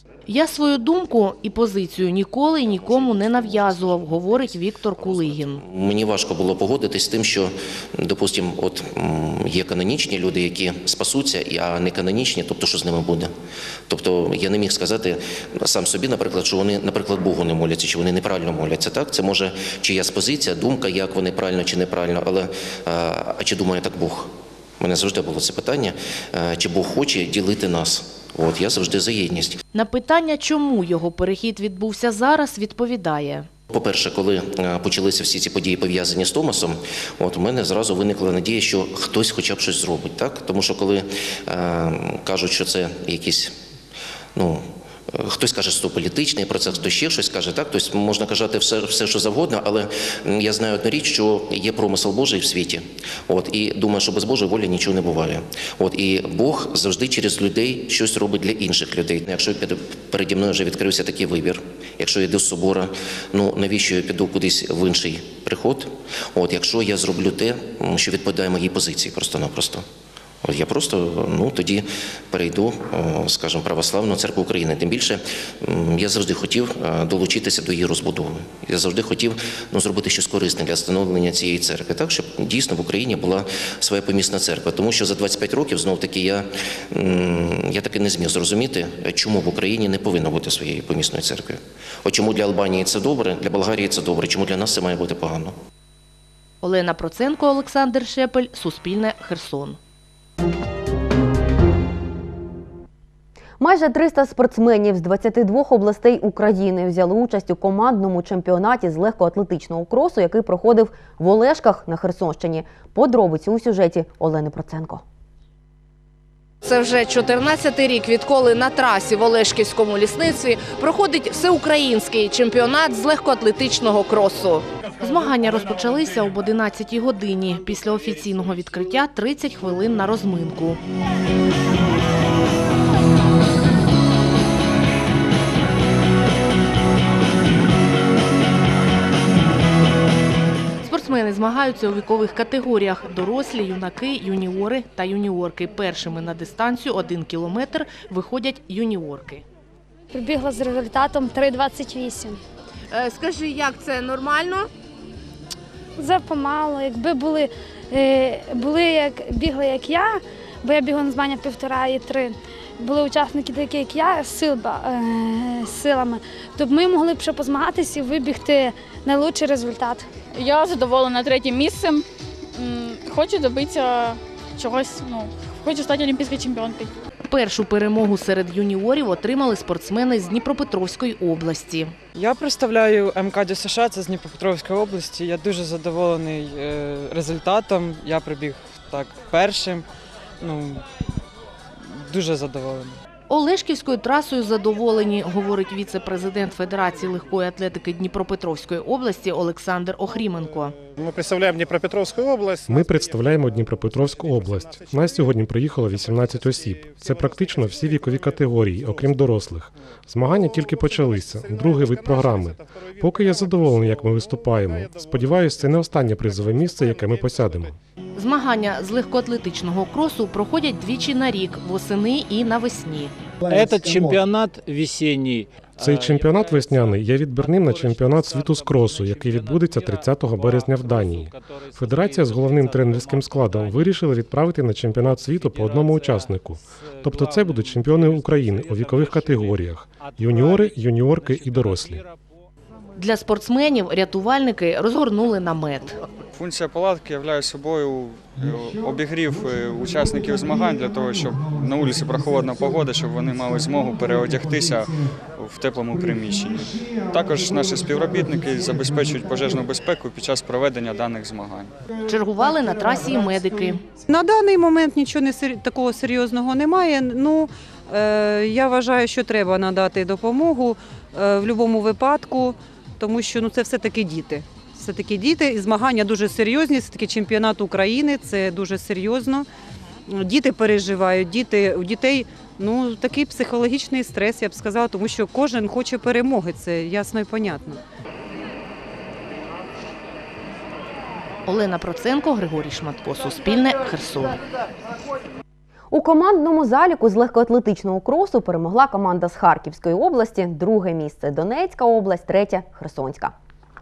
Я свою думку і позицію ніколи і нікому не нав'язував, говорить Віктор Кулигін. Мені важко було погодитись з тим, що, допустимо, от є канонічні люди, які спасуться, а не канонічні, тобто що з ними буде. Тобто я не міг сказати сам собі, наприклад, що вони, наприклад, Богу не моляться, чи вони неправильно моляться. Так, це може чиясь позиція, думка, як вони правильно чи неправильно, але а, а чи думає так Бог? У мене завжди було це питання, чи Бог хоче ділити нас. От я завжди за єдність. На питання, чому його перехід відбувся зараз, відповідає. По-перше, коли е, почалися всі ці події пов'язані з Томасом, от у мене зразу виникла надія, що хтось хоча б щось зробить. Так? Тому що коли е, кажуть, що це якісь, ну. Хтось каже, що політичний процес, хтось ще щось каже, так тобто можна казати все, все, що завгодно, але я знаю одну річ, що є промисел Божий в світі. От і думаю, що без Божої волі нічого не буває. От і Бог завжди через людей щось робить для інших людей. Якщо переді мною вже відкрився такий вибір, якщо я йду з собора, ну навіщо я піду кудись в інший приход? От якщо я зроблю те, що відповідає моїй позиції, просто-напросто. От я просто ну тоді перейду, скажімо, православну церкву України. Тим більше я завжди хотів е, долучитися до її розбудови. Я завжди хотів ну, зробити щось корисне для становлення цієї церкви, так щоб дійсно в Україні була своя помісна церква. Тому що за 25 років знов таки я, я таки не зміг зрозуміти, чому в Україні не повинно бути своєї помісної церкви. От чому для Албанії це добре, для Болгарії це добре, чому для нас це має бути погано. Олена Проценко, Олександр Шепель, Суспільне, Херсон. Майже 300 спортсменів з 22 областей України взяли участь у командному чемпіонаті з легкоатлетичного кросу, який проходив в Олешках на Херсонщині. Подробиці у сюжеті Олени Проценко. Це вже 14-й рік, відколи на трасі в Олешківському лісництві проходить всеукраїнський чемпіонат з легкоатлетичного кросу. Змагання розпочалися об 11-й годині. Після офіційного відкриття 30 хвилин на розминку. Змагаються у вікових категоріях: дорослі, юнаки, юніори та юніорки. Першими на дистанцію 1 кілометр виходять юніорки. Прибігла з результатом 3,28. Е, Скажи, як це нормально? Запомало. Якби були, е, були як бігли, як я, бо я бігла на змагання півтора і три. Були учасники такі, як я, з сил, ба- е, силами, то б ми могли б ще позмагатися і вибігти найлучший результат. Я задоволена третім місцем. Хочу добитися чогось, ну, хочу стати олімпійською чемпіонкою. Першу перемогу серед юніорів отримали спортсмени з Дніпропетровської області. Я представляю МК ДЮСШ, це з Дніпропетровської області. Я дуже задоволений е, результатом. Я прибіг так першим. Ну, дуже задоволений. Олешківською трасою задоволені, говорить віце-президент Федерації легкої атлетики Дніпропетровської області Олександр Охріменко. Ми представляємо Дніпропетровську область. Ми представляємо Дніпропетровську область. Нас сьогодні приїхало 18 осіб. Це практично всі вікові категорії, окрім дорослих. Змагання тільки почалися. Другий вид програми. Поки я задоволений, як ми виступаємо. Сподіваюсь, це не останнє призове місце, яке ми посядемо. Змагання з легкоатлетичного кросу проходять двічі на рік – восени і навесні. Этот чемпіонат весенний. Цей чемпіонат весняний є відбірним на чемпіонат світу з кросу, який відбудеться 30 березня в Данії. Федерація з головним тренерським складом вирішила відправити на чемпіонат світу по одному учаснику. Тобто це будуть чемпіони України у вікових категоріях: юніори, юніорки і дорослі. Для спортсменів рятувальники розгорнули намет. Функція палатки являє собою е, обігрів е, учасників змагань для того, щоб на вулиці прохолодна погода, щоб вони мали змогу переодягтися в теплому приміщенні. Також наші співробітники забезпечують пожежну безпеку під час проведення даних змагань. Чергували на трасі і медики. На даний момент нічого такого серйозного немає. Ну е, я вважаю, що треба надати допомогу в будь-якому випадку, тому що ну це все таки діти. Все таки діти, і змагання дуже серйозні. Це таки чемпіонат України, це дуже серйозно. Діти переживають, діти у дітей ну такий психологічний стрес, я б сказала, тому що кожен хоче перемоги. Це ясно і понятно. Олена Проценко, Григорій Шматко, Суспільне, Херсон. У командному заліку з легкоатлетичного кросу перемогла команда з Харківської області, друге місце Донецька область, третє Херсонська.